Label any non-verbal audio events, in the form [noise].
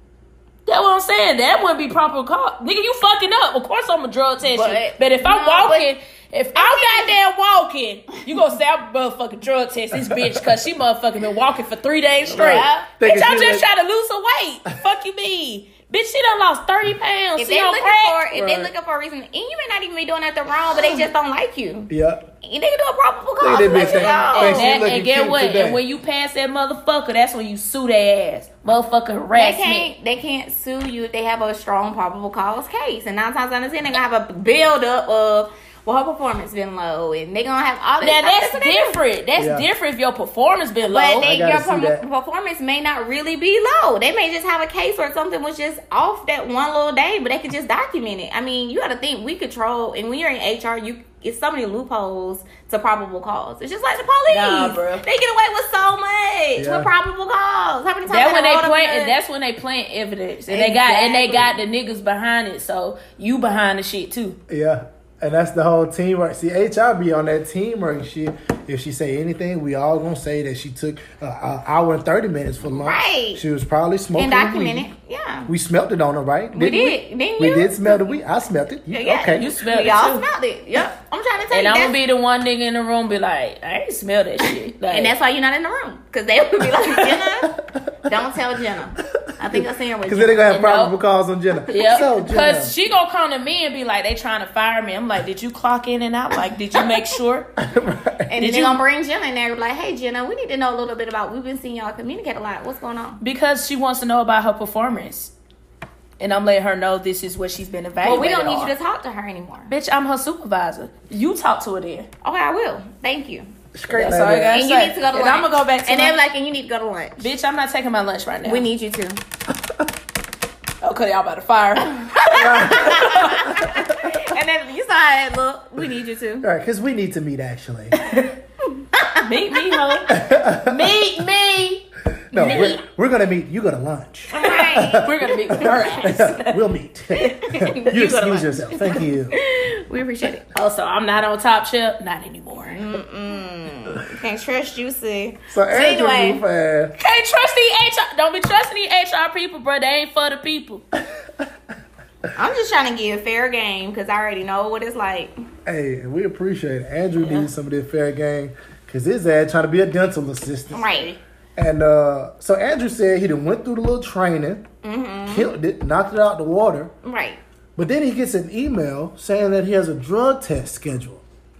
that's what I'm saying. That wouldn't be proper call, nigga. You fucking up. Of course I'm a drug test, But- you. but if I'm no, but- walking. if I'm goddamn walking, you gonna say I'm motherfucking drug test this bitch because she motherfucking been walking for three days straight. Right. Bitch, Thinking I she just like- trying to lose some weight. Fuck you, mean? Bitch, she done lost thirty pounds. if she they on looking crack. for if they looking for a reason, and you may not even be doing nothing wrong, but they just don't like you. Yeah. And they can do a probable Look cause. at Let that bitch you think- go. and, think she that, looking and get cute what? today. And when you pass that motherfucker, that's when you sue their ass. Motherfucking They harassment. can't they can't sue you if they have a strong probable cause case. And nine times out of ten they're gonna have a build up of well her performance been low and they're gonna have all this. Now like, that's what they do. different. That's Yeah. different if your performance been low. But they, Oh, gotta your see perm- that. performance may not really be low. They may just have a case where something was just off that one little day, but they could just document it. I mean, you got to think we control, and when you're in HR, you it's so many loopholes to probable cause. It's just like the police. Nah, bruh. They get away with so much Yeah. with probable cause. How many times That they when they hold up plant, a- and that's when they plant evidence, and they got and they got the niggas behind it. So you behind the shit too. Yeah. And that's the whole teamwork. See, HR be on that teamwork shit. If she say anything, we all gonna say that she took an hour and 30 minutes for lunch. Right. She was probably smoking and document weed. it. Yeah. We smelt it on her, right? We Didn't did, didn't We you? did smell the weed. I smelt it. You- Yeah, okay. You smelled it Y'all too. smelled it. Yep. I'm trying to tell And you. I'm that's- gonna be the one nigga in the room be like, I ain't smell that [laughs] shit. Like, And [laughs] that's why you're not in the room. Because they would be like, Jenna, [laughs] don't tell Jenna. I think I seen her with Because then Jenna. they gonna have And no. probable cause [laughs] on Jenna. So, Yep. Jenna, Because [laughs] she gonna come to me and be like, they trying to fire me. I'm like, did you clock in and out? Like, did you [laughs] make sure? And Did then they you- gonna bring Jenna in there and be like, hey Jenna, we need to know a little bit about we've been seeing y'all communicate a lot. What's going on? Because she wants to know about her performance. and I'm letting her know this is what she's been Well, evaluated. we don't need on. you to talk to her anymore. Bitch, I'm her supervisor. You talk to her then. Okay, I will. Thank you. Straight That's all I like that. got. And you need to go to lunch. I'm gonna go back to And my- they're like, and you need to go to lunch. Bitch, I'm not taking my lunch right now. We need you to. Okay, y'all about to fire. And then you saw how it look. We need you to. [laughs] All right, because we need to meet [laughs] actually. Meet me, hoe. Meet me. [laughs] No, we're, we're gonna meet. You go to lunch. Right. We're gonna meet her ass. [laughs] [laughs] we'll meet. you You go to excuse lunch. yourself. [laughs] Thank you. We appreciate it. Also, I'm not on top chip. Not anymore. Can't trust you, see. So Andrew, uh, anyway. goof ass. Can't trust these HR. Don't be trusting these HR people, bro. They ain't for the people. I'm just trying to give fair game because I already know what it's like. Hey, we appreciate it. Andrew needs some of this fair game because his ass trying to be a dental assistant. Right. And uh, so Andrew said he done went through the little training, Mm-hmm. killed it, knocked it out the water. Right. But then he gets an email saying that he has a drug test scheduled.